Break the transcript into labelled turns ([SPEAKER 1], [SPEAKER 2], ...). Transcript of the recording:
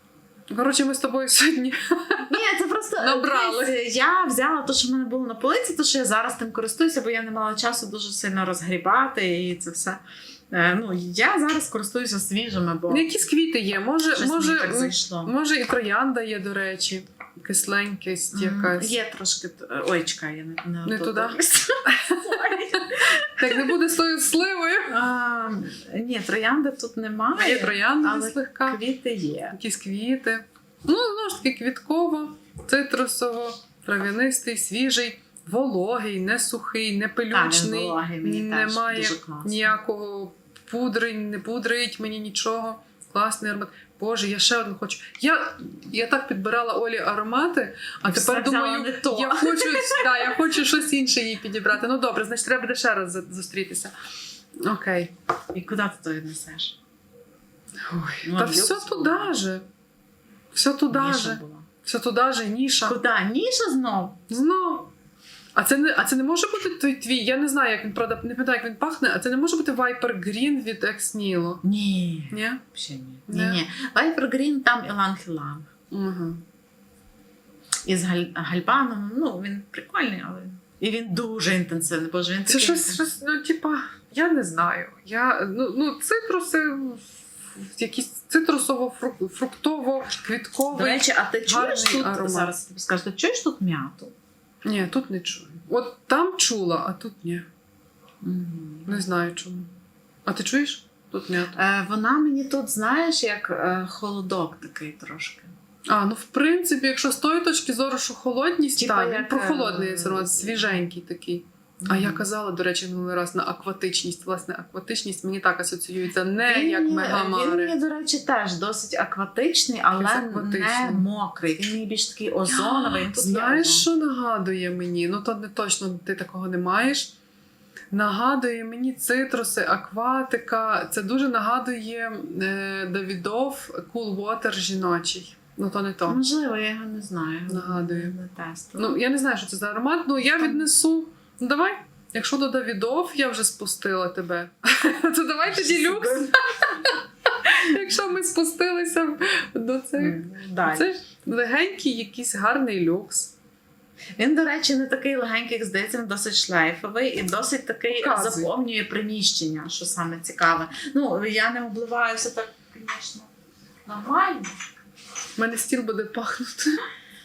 [SPEAKER 1] Коротше, ми з тобою сьогодні.
[SPEAKER 2] Ні, це просто е, дивись, Я взяла те, що в мене було на полиці, те, що я зараз тим користуюся, бо я не мала часу дуже сильно розгрібати і це все. Е, Ну, я зараз користуюся свіжими, бо
[SPEAKER 1] Ну, Якісь квіти є. Може,
[SPEAKER 2] щось мені так
[SPEAKER 1] може,
[SPEAKER 2] зайшло.
[SPEAKER 1] може і троянда є, до речі. Кисленькість якась.
[SPEAKER 2] Є трошки. т- Ой, чекай, я не, не,
[SPEAKER 1] Не туди? Так не буде з тою сливою.
[SPEAKER 2] А, Ні, троянди тут немає.
[SPEAKER 1] Є троянда
[SPEAKER 2] але
[SPEAKER 1] слегка.
[SPEAKER 2] Квіти є.
[SPEAKER 1] якісь квіти. Ну, знову ж таки, квітково, цитрусово, трав'янистий, свіжий, вологий, не сухий, не
[SPEAKER 2] Та, він
[SPEAKER 1] пелючний,
[SPEAKER 2] вологий, мені теж
[SPEAKER 1] немає
[SPEAKER 2] дуже класно.
[SPEAKER 1] ніякого пудри, не пудрить мені нічого. Класний аромат. Боже, я ще одну хочу. Я, я так підбирала Олі аромати, а
[SPEAKER 2] І все
[SPEAKER 1] тепер
[SPEAKER 2] взяла
[SPEAKER 1] думаю,
[SPEAKER 2] не то.
[SPEAKER 1] я хочу, да, я хочу щось інше їй підібрати. Ну добре, значить, треба буде ще раз зустрітися. Окей.
[SPEAKER 2] І куди ти то віднесеш?
[SPEAKER 1] Ой,
[SPEAKER 2] Ну,
[SPEAKER 1] та
[SPEAKER 2] люкс
[SPEAKER 1] все туди же. Все туди же.
[SPEAKER 2] була.
[SPEAKER 1] Все туди же, ніша.
[SPEAKER 2] Куди? Ніша знов?
[SPEAKER 1] Знов. А це не, а це не може бути той твій. Я не знаю, як він правда, не пам'ятаю, як він пахне, а це не може бути Viper Green від Ex Nilo.
[SPEAKER 2] Ні.
[SPEAKER 1] Ні?
[SPEAKER 2] Взагалі ні. Ні, ні. Viper Green там Іланг Іланг.
[SPEAKER 1] Угу.
[SPEAKER 2] І з галь... гальбаном, ну він прикольний, але. І він дуже інтенсивний, боже, він
[SPEAKER 1] Це
[SPEAKER 2] такий
[SPEAKER 1] щось, щось, ну, типа, я не знаю. Я, ну, ну, цитруси, якісь цитрусово-фруктово,
[SPEAKER 2] До речі, а ти чуєш тут
[SPEAKER 1] аромат.
[SPEAKER 2] зараз тобі скажу, ти чуєш тут м'яту?
[SPEAKER 1] Ні, тут не чую. От там чула, а тут ні. Не знаю чому. А ти чуєш? Тут ні.
[SPEAKER 2] Е, вона мені тут, знаєш, як е, холодок такий трошки.
[SPEAKER 1] А, ну в принципі, якщо з тої точки зору, що холодність,
[SPEAKER 2] Типа
[SPEAKER 1] так, він
[SPEAKER 2] як,
[SPEAKER 1] прохолодний
[SPEAKER 2] е,
[SPEAKER 1] аромат, свіженький такий. А я казала, до речі, минулий раз на акватичність. Власне, акватичність мені так асоціюється не
[SPEAKER 2] Він
[SPEAKER 1] як
[SPEAKER 2] мені- Він
[SPEAKER 1] мегамари.
[SPEAKER 2] мені, до речі, теж досить акватичний, але
[SPEAKER 1] Якийсь
[SPEAKER 2] не мокрий. Він мені більш такий озоновий. Тут
[SPEAKER 1] Знаєш, що нагадує мені? Ну то не точно ти такого не маєш. Нагадує мені цитруси, акватика. Це дуже нагадує е, Давідов Cool Water жіночий. Ну то не то.
[SPEAKER 2] Можливо, я його не знаю.
[SPEAKER 1] Нагадую.
[SPEAKER 2] Не.
[SPEAKER 1] Ну, я не знаю, що це за аромат. Ну, я віднесу. Ну, давай. Якщо до Давідов я вже спустила тебе, то давай тоді люкс. Якщо ми спустилися до цих. Це ж легенький якийсь гарний люкс.
[SPEAKER 2] Він, до речі, не такий легенький, як здається, він досить шлейфовий і досить такий
[SPEAKER 1] Показуй.
[SPEAKER 2] заповнює приміщення, що саме цікаве. Ну, я не обливаюся так, звісно, нормально.
[SPEAKER 1] У мене стіл буде пахнути.